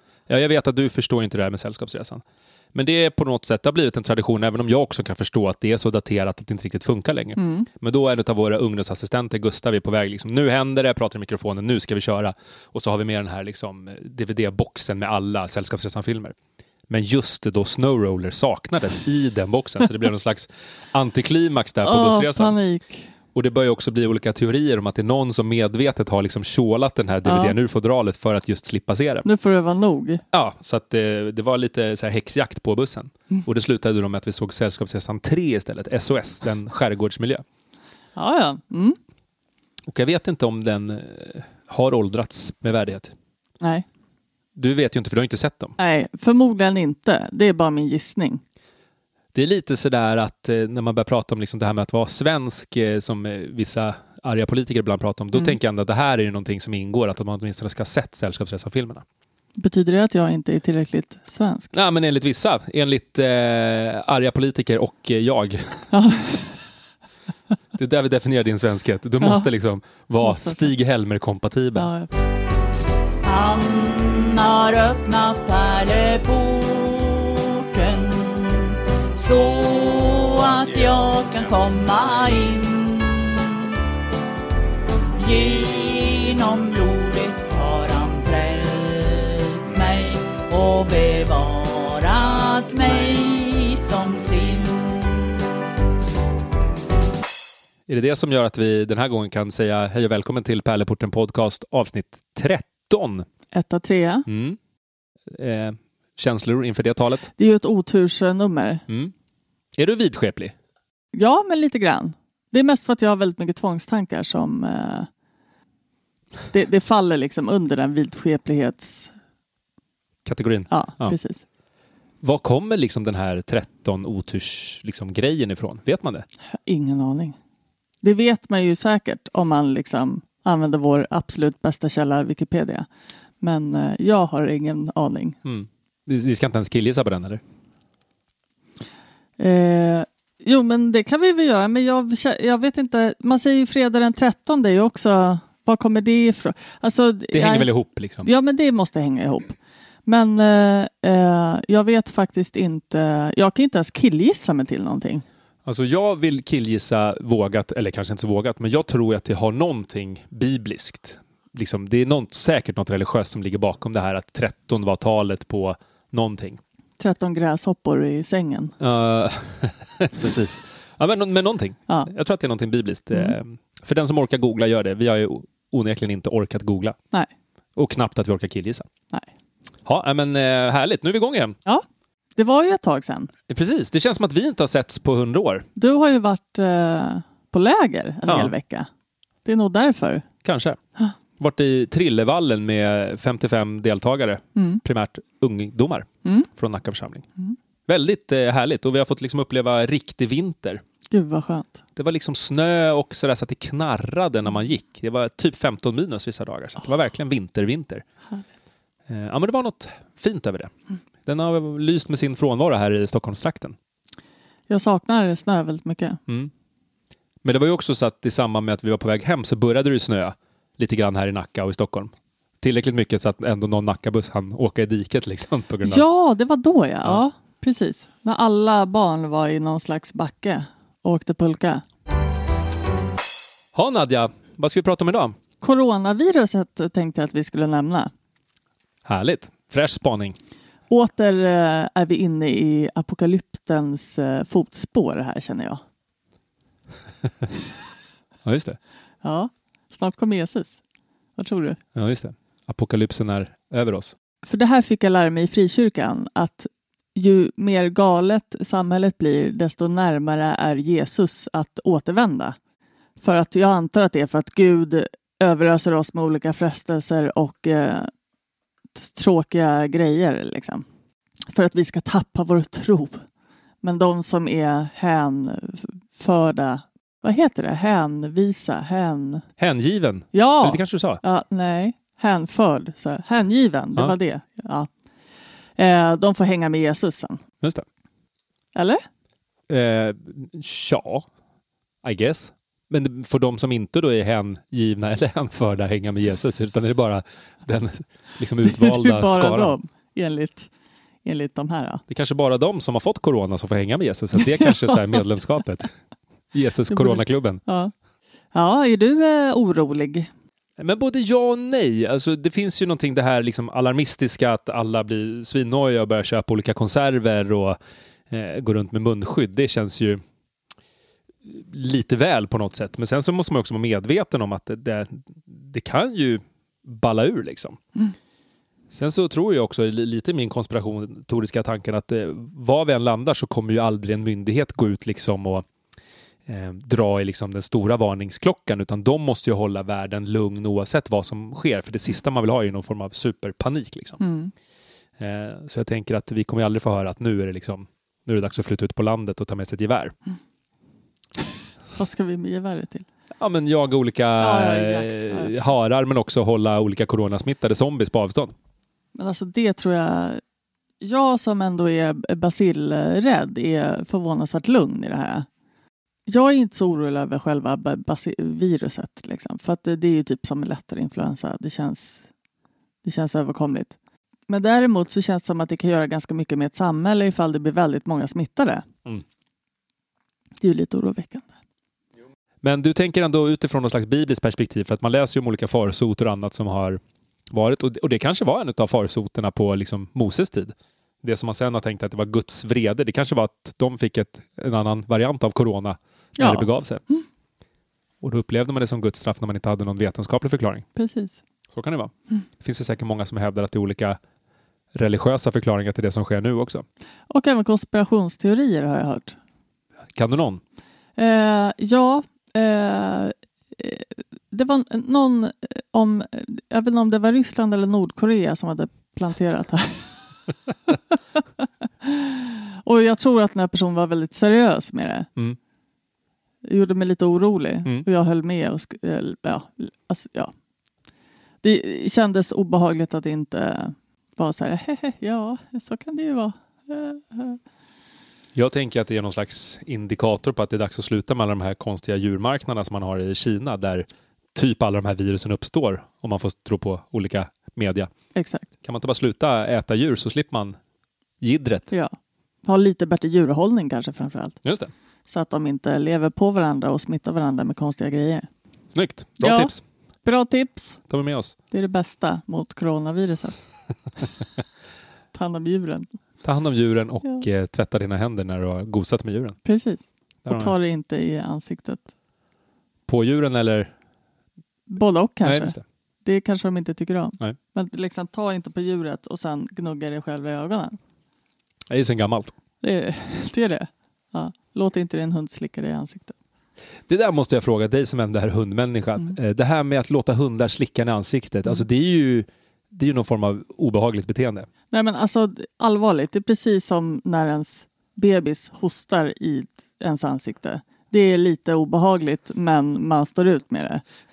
Ja, jag vet att du förstår inte det här med Sällskapsresan. Men det är på något sätt, det har blivit en tradition, även om jag också kan förstå att det är så daterat att det inte riktigt funkar längre. Mm. Men då är en av våra ungdomsassistenter, Gustav, är på väg. Liksom, nu händer det, pratar i mikrofonen, nu ska vi köra. Och så har vi med den här liksom, DVD-boxen med alla Sällskapsresan-filmer. Men just det då Snowroller saknades i den boxen, så det blev någon slags antiklimax där på Åh, bussresan. panik. Och det börjar också bli olika teorier om att det är någon som medvetet har liksom tjålat den här DVDn ur fodralet för att just slippa se den. Nu får det vara nog. Ja, så att eh, det, det var lite så här häxjakt på bussen. Och det slutade då med att vi såg Sällskapsresan 3 istället, SOS, den skärgårdsmiljö. Ja, ja. Mm. Och jag vet inte om den eh, har åldrats med värdighet. Nej. Du vet ju inte, för du har inte sett dem. Nej, förmodligen inte. Det är bara min gissning. Det är lite sådär att eh, när man börjar prata om liksom det här med att vara svensk, eh, som eh, vissa arga politiker ibland pratar Mm. om, då tänker jag ändå att det här är ju någonting som ingår, att man åtminstone ska ha sett Sällskapsresan-filmerna. Betyder det att jag inte är tillräckligt svensk? Nej, men enligt vissa. Enligt eh, arga politiker och eh, jag. Ja. Det är där vi definierar din svenskhet. Du Ja. måste liksom vara Måste så. Stig Helmer-kompatibel. Ja, jag- Han har öppnat pärleporten så att jag kan komma in. Genom blodet har han frälst mig och bevarat mig som sin. Är det det som gör att vi den här gången kan säga hej och välkommen till Pärleporten Podcast avsnitt 13? Etta, trea. Mm. Eh, känslor inför det talet? Det är ju ett otursnummer. Mm. Är du vidskeplig? Ja, men lite grann. Det är mest för att jag har väldigt mycket tvångstankar som... Eh, det, det faller liksom under den vidskeplighets... Kategorin. Ja, Ja. precis. Var kommer liksom den här 13 otursgrejen liksom, grejen ifrån? Vet man det? Ingen aning. Det vet man ju säkert om man liksom använder vår absolut bästa källa Wikipedia. Men eh, jag har ingen aning. Mm. Vi vi ska inte ens killgissa på den, eller? Eh, jo, men det kan vi väl göra. Men jag, kä- jag vet inte. Man säger ju fredag den 13. Det är ju också... Var kommer det ifrån? Alltså, Det hänger väl ihop liksom? Ja, men det måste hänga ihop. Men eh, eh, jag vet faktiskt inte. Jag kan inte ens killgissa mig till någonting. Alltså jag vill killgissa vågat, eller kanske inte så vågat, men jag tror att det har någonting bibliskt. Liksom, det är något, säkert något religiöst som ligger bakom det här att 13 var talet på någonting. 13 gräshoppor i sängen. Eh, precis. Ja, men, men någonting. Ja, Jag tror att det är någonting bibliskt. Mm. Eh, För den som orkar googla gör det. Vi har ju onekligen inte orkat googla. Nej. Och knappt att vi orkar killgissa. Nej. Ja, nej, men eh, härligt. Nu är vi igång igen. det var ju ett tag sedan. Precis. Det känns som att vi inte har setts på hundra år. Du har ju varit eh, på läger en Ja. hel vecka. Det är nog därför. Kanske. Ja. Vart i Trillevallen med 55 deltagare, Mm. primärt ungdomar Mm. från Nacka församling. Mm. Väldigt eh, härligt och vi har fått liksom uppleva riktig vinter. Gud vad skönt. Det var liksom snö och sådär så att det knarrade när man gick. Det var typ 15 minus vissa dagar, så att det var verkligen vintervinter. Ah. Härligt. Mm. Eh, ja, men det var något fint över det. Den har lyst med sin frånvaro här i Stockholmstrakten. Jag saknar snö väldigt mycket. Mm. Men det var ju också så att i samband med att vi var på väg hem så började det ju snöa lite grann här i Nacka och i Stockholm. Tillräckligt mycket så att ändå någon Nackabuss hann åka i diket liksom på grund av... Ja, det var då ja. ja. precis. När alla barn var i någon slags backe och åkte pulka. Ha Nadja, vad ska vi prata om idag? Coronaviruset tänkte jag att vi skulle nämna. Härligt, fräsch spaning. Åter eh, är vi inne i apokalyptens eh, fotspår här känner jag. Ja, just det. Ja, snart kommer Jesus. Vad tror du? Ja, just det. Apokalypsen är över oss. För det här fick jag lära mig i frikyrkan att ju mer galet samhället blir desto närmare är Jesus att återvända. För att jag antar att det är för att Gud överöser oss med olika frestelser och eh, tråkiga grejer. Liksom. För att vi ska tappa vår tro. Men de som är hänförda, vad heter det, hänvisa, hän... Hängiven, Ja! eller det kanske du sa? Ja, nej, hänförd, så här. hängiven, det Ja. var det. Ja. Eh, de får hänga med Jesus sen. Just det. Eller? Eh, ja, I guess. Men för de som inte då är hängivna eller hänförda hänga med Jesus, utan är det bara den liksom det är utvalda bara skaran. dem, enligt, enligt de här. ja. Det är kanske bara de som har fått corona som får hänga med Jesus. Så det är kanske så här medlemskapet. Jesus Det borde- Coronaklubben. Ja. ja, är du eh, orolig? Men både ja och nej. Alltså, det finns ju någonting det här liksom alarmistiska att alla blir svinnoja och börjar köpa olika konserver och eh, går runt med munskydd. Det känns ju lite väl på något sätt. Men sen så måste man också vara medveten om att det, det, det kan ju balla ur liksom. Mm. Sen så tror jag också, li- lite min konspiratoriska tanken, att eh, var vi än landar så kommer ju aldrig en myndighet gå ut liksom och eh, dra i liksom den stora varningsklockan, utan de måste ju hålla världen lugn oavsett vad som sker, för det sista man vill ha är ju någon form av superpanik. Liksom. Mm. Eh, så jag tänker att vi kommer ju aldrig få höra att nu är det liksom nu är det dags att flytta ut på landet och ta med sig ett gevär. Vad ska vi med geväret till? Ja, men jaga olika Ja, ja, jakt. Ja, jag eh, förstår. harar, men också hålla olika coronasmittade zombies på avstånd. Men alltså det tror jag... Jag som ändå är basilrädd är förvånansvärt lugn i det här. Jag är inte så orolig över själva ba- basi- viruset. Liksom, för att det, det är ju typ som en lättare influensa. Det känns, det känns överkomligt. Men däremot så känns det som att det kan göra ganska mycket med ett samhälle ifall det blir väldigt många smittade. Mm. Det är ju lite oroväckande. Men du tänker ändå utifrån något slags bibliskt perspektiv, för att man läser ju om olika farsoter och annat som har varit, och det, och det kanske var en av farsoterna på liksom Moses tid. Det som man sen har tänkt att det var Guds vrede, det kanske var att de fick ett, en annan variant av corona när Ja. det begav sig. Mm. Och då upplevde man det som Guds straff när man inte hade någon vetenskaplig förklaring. Precis. Så kan det vara. Mm. Det finns väl säkert många som hävdar att det är olika religiösa förklaringar till det som sker nu också. Och även konspirationsteorier har jag hört. Kan du någon? Eh, ja, eh, eh, det var n- någon eh, om, eh, jag vet inte om det var Ryssland eller Nordkorea som hade planterat här. Och jag tror att den här personen var väldigt seriös med det. Mm. Det gjorde mig lite orolig Mm. och jag höll med. Och sk- eh, ja, alltså, ja. Det kändes obehagligt att inte vara så här, "Hehe, ja, så kan det ju vara. Eh, eh. Jag tänker att det är någon slags indikator på att det är dags att sluta med alla de här konstiga djurmarknaderna som man har i Kina där typ alla de här virusen uppstår om man får tro på olika media. Exakt, Kan man inte bara sluta äta djur så slipper man jiddret. ja. Ha lite bättre djurhållning kanske framförallt. Just det. så att de inte lever på varandra och smittar varandra med konstiga grejer. Snyggt. Bra Ja. tips. Bra tips! Ta med oss. Det är det bästa mot coronaviruset. Ta hand om djuren. Ta hand om djuren och Ja. eh, tvätta dina händer när du har gosat med djuren. Precis. Där har Och ni ta det inte i ansiktet. På djuren eller? Både och kanske. Nej, just det. det kanske de inte tycker om. Nej. Men liksom, ta inte på djuret och sen gnugga dig själv i ögonen. det är sen gammalt. Det är det. Är det. Ja. Låt inte din hund slicka dig i ansiktet. Det där måste jag fråga dig som ändå är hundmänniskan. Mm. Eh, Det här med att låta hundar slicka en i ansiktet, alltså Mm. det är ju det är ju någon form av obehagligt beteende. Nej men alltså allvarligt, det är precis som när ens bebis hostar i ens ansikte. Det är lite obehagligt men man står ut med det.